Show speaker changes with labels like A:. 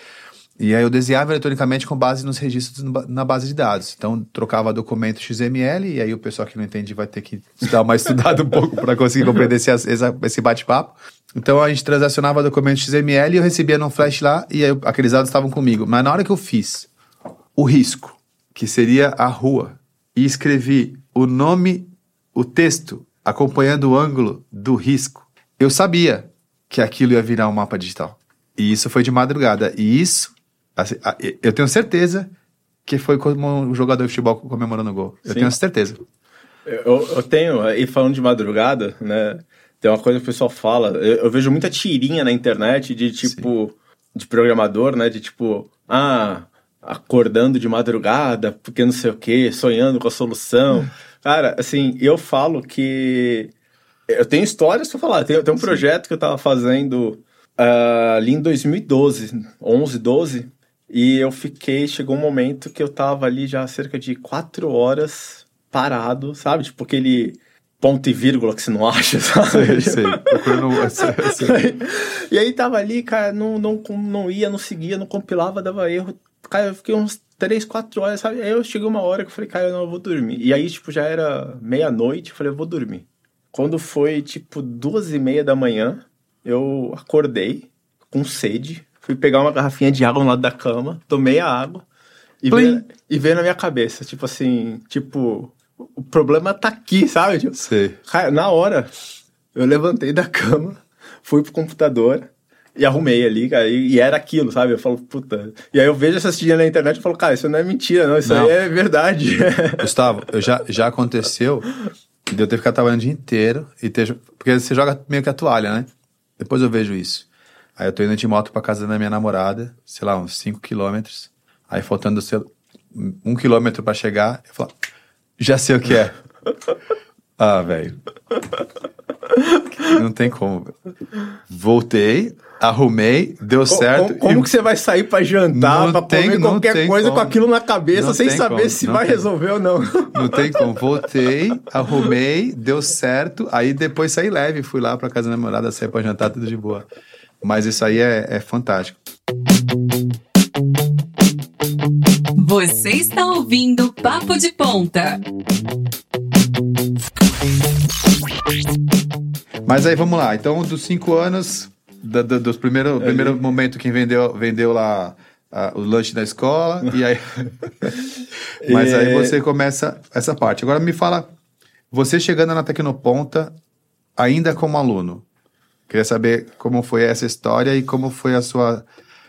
A: E aí eu desenhava eletronicamente com base nos registros na base de dados. Então, trocava documento XML, e aí o pessoal que não entende vai ter que dar uma estudada um pouco para conseguir compreender esse, esse bate-papo. Então, a gente transacionava documento XML e eu recebia no flash lá, e aí aqueles dados estavam comigo. Mas na hora que eu fiz o risco, que seria a rua, e escrevi o nome, o texto, acompanhando o ângulo do risco, eu sabia que aquilo ia virar um mapa digital. E isso foi de madrugada. E isso, assim, eu tenho certeza que foi como um jogador de futebol comemorando o gol. Eu
B: Sim.
A: tenho certeza.
B: Eu, eu tenho, e falando de madrugada, né? Tem uma coisa que o pessoal fala. Eu, eu vejo muita tirinha na internet de tipo, de programador, né? De tipo, ah, acordando de madrugada, porque não sei o quê, sonhando com a solução. Cara, assim, eu falo que. Eu tenho histórias pra falar. Tem, tem um projeto que eu tava fazendo ah, ali em 2012, 11, 12. E eu fiquei, chegou um momento que eu tava ali já há cerca de quatro horas parado, sabe? Tipo aquele ponto e vírgula que você não acha, sabe?
A: Sei, procurando. sei.
B: e aí tava ali, cara, não, não, não ia, não seguia, não compilava, dava erro. Cara, eu fiquei uns três, quatro horas, sabe? Aí eu cheguei uma hora que eu falei, cara, não, eu vou dormir. E aí, tipo, já era meia-noite, eu falei, eu vou dormir. Quando foi, tipo, duas e meia da manhã, eu acordei com sede, fui pegar uma garrafinha de água no lado da cama, tomei a água e
A: Plim.
B: veio, e veio na minha cabeça, tipo assim, tipo, o problema tá aqui, sabe? Tipo,
A: Sei.
B: Cara, na hora, eu levantei da cama, fui pro computador e arrumei ali, cara, e, e era aquilo, sabe? Eu falo, puta. E aí eu vejo essas tirinhas na internet e falo, cara, isso não é mentira, não, isso
A: Não.
B: aí é verdade.
A: Gustavo, eu já, já aconteceu de eu ter ficado trabalhando o dia inteiro e ter. Porque você joga meio que a toalha, né? Depois eu vejo isso. Aí eu tô indo de moto pra casa da minha namorada, sei lá, uns 5 quilômetros. Aí faltando sei, lá, um quilômetro pra chegar, eu falo, já sei o que é. Ah, velho. Não tem como. Voltei, arrumei, deu certo.
B: Como, como
A: e-
B: que você vai sair pra jantar,
A: Não
B: pra
A: tem-
B: comer
A: não
B: qualquer
A: tem
B: coisa
A: como.
B: com aquilo na cabeça,
A: Não
B: sem saber
A: como,
B: se
A: não
B: vai
A: tem.
B: resolver ou não?
A: Não tem como. Voltei, arrumei, deu certo. Aí depois saí leve, fui lá pra casa da namorada, saí pra jantar, tudo de boa. Mas isso aí é, é fantástico.
C: Você está ouvindo Papo de Ponta.
A: Mas aí vamos lá. Então, dos cinco anos, da, da, dos primeiro, primeiro momento que vendeu, vendeu lá ah, o lanche da escola, e aí. Mas aí
B: É.
A: você começa essa parte. Agora me fala, você chegando na Tecnoponta, ainda como aluno. Queria saber como foi essa história e como foi a sua.